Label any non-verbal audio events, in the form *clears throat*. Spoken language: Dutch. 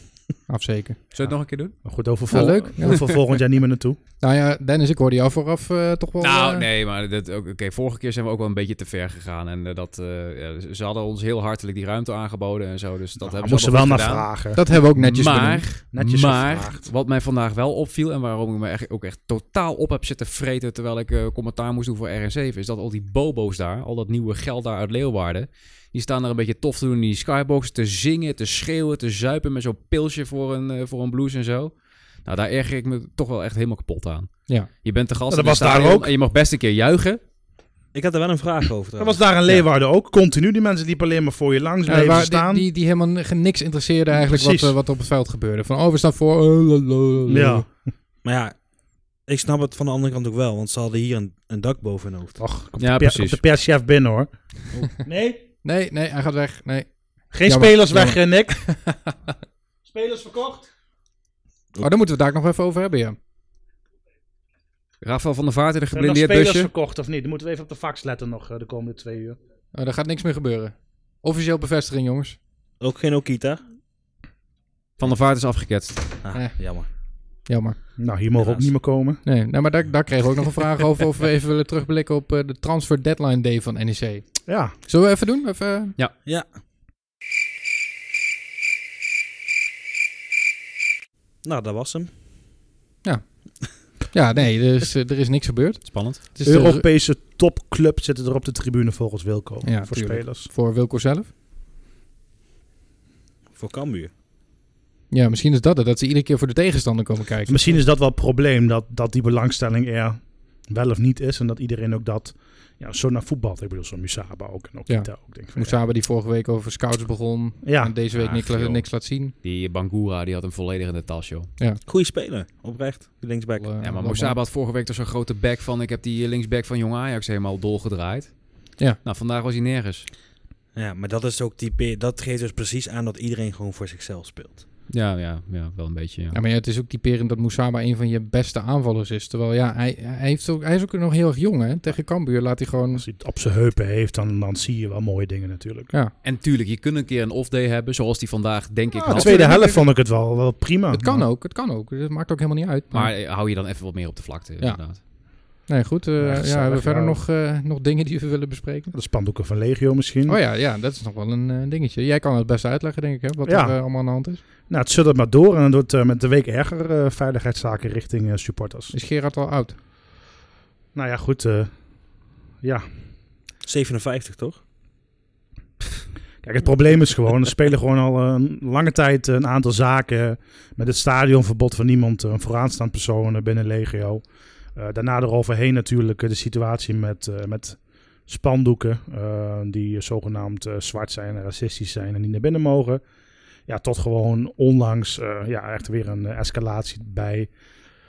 afzeken. Zullen we het nog een keer doen? Maar goed, over, Ja, vol- leuk. *laughs* over volgend jaar niet meer naartoe. Nou ja, Dennis, ik hoorde jou vooraf eh, toch wel... Nou, eh, nee, maar dat, ook- oké, vorige keer zijn we ook wel een beetje te ver gegaan. En eh, dat, eh, ja, ze- ze hadden ons heel hartelijk die ruimte aangeboden en zo. Dus dat Nou, hebben ze moesten wel allemaal naar goed gedaan. vragen. Dat hebben we ook netjes maar, benoemd. Netjes maar gevraagd. wat mij vandaag wel opviel en waarom ik me echt, ook echt totaal op heb zitten vreten terwijl ik eh, commentaar moest doen voor RN7, is dat al die bobo's daar, al dat nieuwe geld daar uit Leeuwarden, die staan daar een beetje tof te doen in die skybox, te zingen, te schreeuwen, te zuipen met zo'n pilsje voor een, eh, voor een blues en zo. Nou, daar erger ik me toch wel echt helemaal kapot aan. Ja. Je bent de gast Ja, in het Nou, dat was daar stadion ook. en je mag best een keer juichen. Ik had er wel een *clears throat* vraag over. Dat trouwens. was daar in Leeuwarden ook. Continu die mensen liepen alleen maar voor je langs Ja, Dus bleven Eh, waar- staan. Die, die, die helemaal ge- niks interesseerde eigenlijk wat, Precies. eh, wat er op het veld gebeurde. Van, oh, we staan voor... eh, la, la, la. Ja. Maar ja, ik snap het van de andere kant ook wel. Want ze hadden hier een, een dak boven hun hoofd. Och, komt Ja, de, per- precies. komt de perschef binnen hoor. Nee, Nee, nee, hij gaat weg. Nee. geen Jammer, spelers weg, jammer. eh, Nick. *laughs* spelers verkocht. Oh, daar moeten we het daar nog even over hebben, ja. Rafael van der Vaart in een Hebben we nog geblindeerd spelers busje. verkocht of niet? Dan moeten we even op de fax letten nog eh, de komende twee uur. Oh, daar gaat niks meer gebeuren. Officieel bevestiging, jongens. Ook geen Okita. Van der Vaart is afgeketst. Ah, Eh. Jammer. Jammer. Nou, hier mogen we ook Helaas. niet meer komen. Nee, nou, maar daar, daar kregen we ook nog een vraag over of we even willen terugblikken op eh, de transfer deadline day van NEC. Ja, Zullen we even doen? Even, eh, Ja. Nou, dat was hem. Ja, nee, dus, eh, er is niks gebeurd. Spannend. Het is Dus eh, de- Europese topclub zitten er op de tribune volgens Wilco. Ja, voor tuurlijk. spelers. voor Wilco zelf. Voor Cambuur. Ja, misschien is dat het. Dat ze iedere keer voor de tegenstander komen kijken. Misschien is dat wel het probleem, dat, dat die belangstelling er wel of niet is. En dat iedereen ook dat, ja, zo naar voetbal. Ik bedoel, zo Musaba ook en ook Ja. Kita ook. Denk ik van, ja. Moesaba die vorige week over scouts begon. En Ja, Ah, deze week Ach, niks, joh. niks laat zien. Die Bangura, die had hem volledig in de tas, joh. Goeie speler. Oprecht. Die linksback. Wel, eh, Ja, maar wel Mozaba had vorige week toch zo'n grote back van... ik heb die eh, linksback van Jong Ajax helemaal dolgedraaid. Ja. Nou, vandaag was hij nergens. Ja, maar dat is ook type. Dat geeft dus precies aan dat iedereen gewoon voor zichzelf speelt. Ja, ja, ja, wel een beetje. Ja. Ja, maar ja, het is ook typerend dat Moussaba een van je beste aanvallers is. Terwijl ja, hij, hij, heeft ook, hij is ook nog heel erg jong. Hè? Tegen Cambuur laat hij gewoon... Als hij het op zijn heupen heeft, dan, dan zie je wel mooie dingen natuurlijk. Ja, En tuurlijk, je kunt een keer een off-day hebben, zoals die vandaag denk ik Ah, De had. twee- tweede helft vond ik het wel, wel prima. het kan Maar- ook. Het kan ook. Het maakt ook helemaal niet uit. Maar eh, hou je dan even wat meer op de vlakte, inderdaad. nee, goed. eh, Ja, ja, gezellig, hebben we verder ja. nog, eh, nog dingen die we willen bespreken? De spandoeken van Legio misschien. Oh ja, ja, dat is nog wel een eh, dingetje. Jij kan het best uitleggen, denk ik, hè, wat Ja. er eh, allemaal aan de hand is. Nou, het zullen maar door en dan wordt eh, met de week erger eh, veiligheidszaken richting eh, supporters. Is Gerard al oud? Nou ja, goed. eh, ja, 57 toch? Kijk, het probleem is gewoon, er spelen gewoon al een lange tijd een aantal zaken met het stadionverbod van niemand, eh, een vooraanstaand persoon binnen Legio. Eh, daarna eroverheen natuurlijk eh, de situatie met, eh, met spandoeken eh, die zogenaamd eh, zwart zijn, en racistisch zijn en niet naar binnen mogen. Ja, tot gewoon onlangs eh, ja, echt weer een eh, escalatie bij.